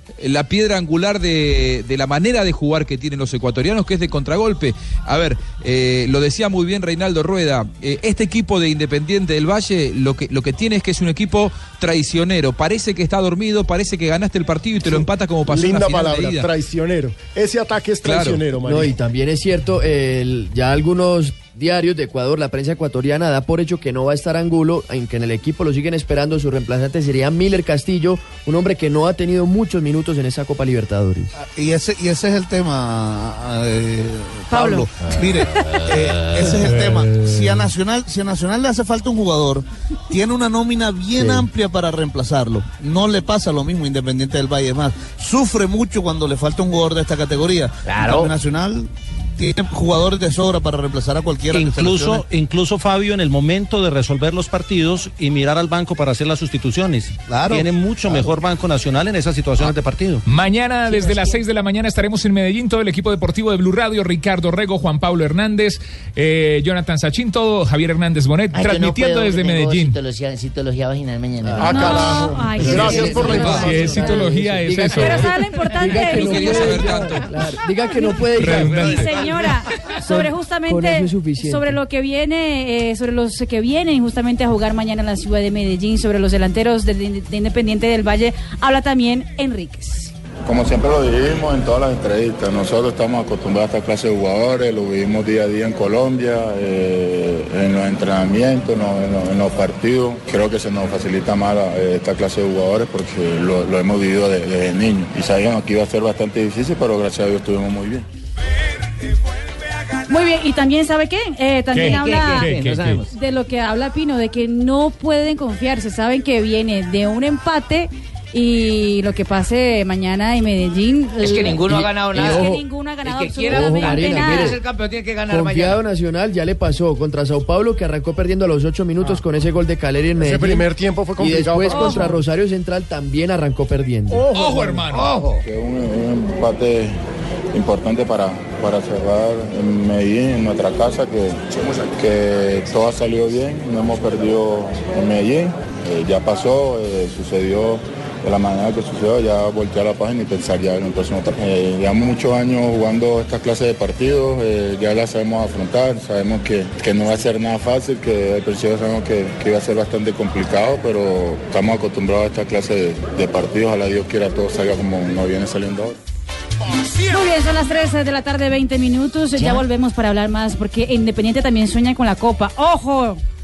la piedra angular de, de la manera de jugar que tienen los ecuatorianos, que es de contragolpe. A ver, eh, lo decía muy bien Reinaldo Rueda, eh, este equipo de Independiente del Valle lo que, lo que tiene es que es un equipo traicionero. Parece que está dormido, parece que ganaste el partido y te lo empata como pasó en Linda la final de palabra, ida. traicionero. Ese ataque es Claro. traicionero, Mari. No, y también es cierto, el- ya algunos diarios de Ecuador, la prensa ecuatoriana da por hecho que no va a estar Angulo, aunque en el equipo lo siguen esperando, su reemplazante sería Miller Castillo, un hombre que no ha tenido muchos minutos en esa Copa Libertadores. Ah, Y ese, y ese es el tema, eh, Pablo. Pablo. Mire, eh, ese es el tema. Si a, Nacional, si a Nacional le hace falta un jugador, tiene una nómina bien amplia para reemplazarlo. No le pasa lo mismo Independiente del Valle. Es más, sufre mucho cuando le falta un jugador de esta categoría. Claro. En cambio, Nacional tiene jugadores de sobra para reemplazar a cualquiera. que se Incluso, lesione. incluso Fabio, en el momento de resolver los partidos y mirar al banco para hacer las sustituciones, tiene mucho mejor Banco Nacional en esas Ah. situaciones de partido. Mañana, desde las 6 de la mañana, estaremos en Medellín. Todo el equipo deportivo de Blue Radio, Ricardo Rego, Juan Pablo Hernández, eh, Jonathan Sachin, todo, Javier Hernández Bonet, Ay, yo no transmitiendo puedo, desde tengo Medellín. Citología, citología vaginal mañana. Ah, No, carajo. ay, qué Gracias por la vergüenza. información. Sí, es citología, es eso. Pero ¿sabe lo importante? Diga que No no quería puede saber ir. Claro, diga que no puede ir. Sí, señora, sobre Con- con justamente eso es suficiente. sobre lo que viene, eh, sobre los que vienen justamente a jugar mañana en la ciudad de Medellín, sobre los delanteros del de, de Independiente del Valle, habla también Enríquez. Como siempre lo dijimos en todas las entrevistas, nosotros estamos acostumbrados a esta clase de jugadores, lo vivimos día a día en Colombia, eh, en los entrenamientos, en los, en los- en los partidos. Creo que se nos facilita más la- eh, esta clase de jugadores porque lo, lo hemos vivido de- desde niños. Y sabíamos que iba a ser bastante difícil, pero gracias a Dios estuvimos muy bien. Muy bien, y también sabe qué, Eh, también ¿Qué? habla ¿Qué? ¿Qué? ¿Qué? No sabemos. de lo que habla Pino, de que no pueden confiarse, saben que viene de un empate. Y lo que pase mañana en Medellín. Es que ninguno ha ganado nada. Es que Ojo, ninguno ha ganado El que quiera absolutamente jugar, el que nada. quiera ser campeón tiene que ganar mañana. Confiado Nacional ya le pasó contra Sao Paulo que arrancó perdiendo a los 8 minutos con ese gol de Caleri en Ese Medellín. primer tiempo fue complicado Y después para contra Nacional. Rosario Central también arrancó perdiendo. Que un, un empate importante para, para cerrar en Medellín, en nuestra casa, que, que todo ha salido bien, no hemos perdido en Medellín, Eh, ya pasó, eh, sucedió de la manera que sucedió, ya voltear la página y pensar ya en el próximo partido. Eh, llevamos muchos años jugando estas clases de partidos, eh, ya las sabemos afrontar, sabemos que, que no va a ser nada fácil, que al principio sabemos que, que iba a ser bastante complicado, pero estamos acostumbrados a esta clase de, de partidos, ojalá Dios quiera todo salga como nos viene saliendo ahora. Muy bien, son las 13 de la tarde, 20 minutos. Ya, volvemos para hablar más, porque Independiente también sueña con la copa. ¡Ojo!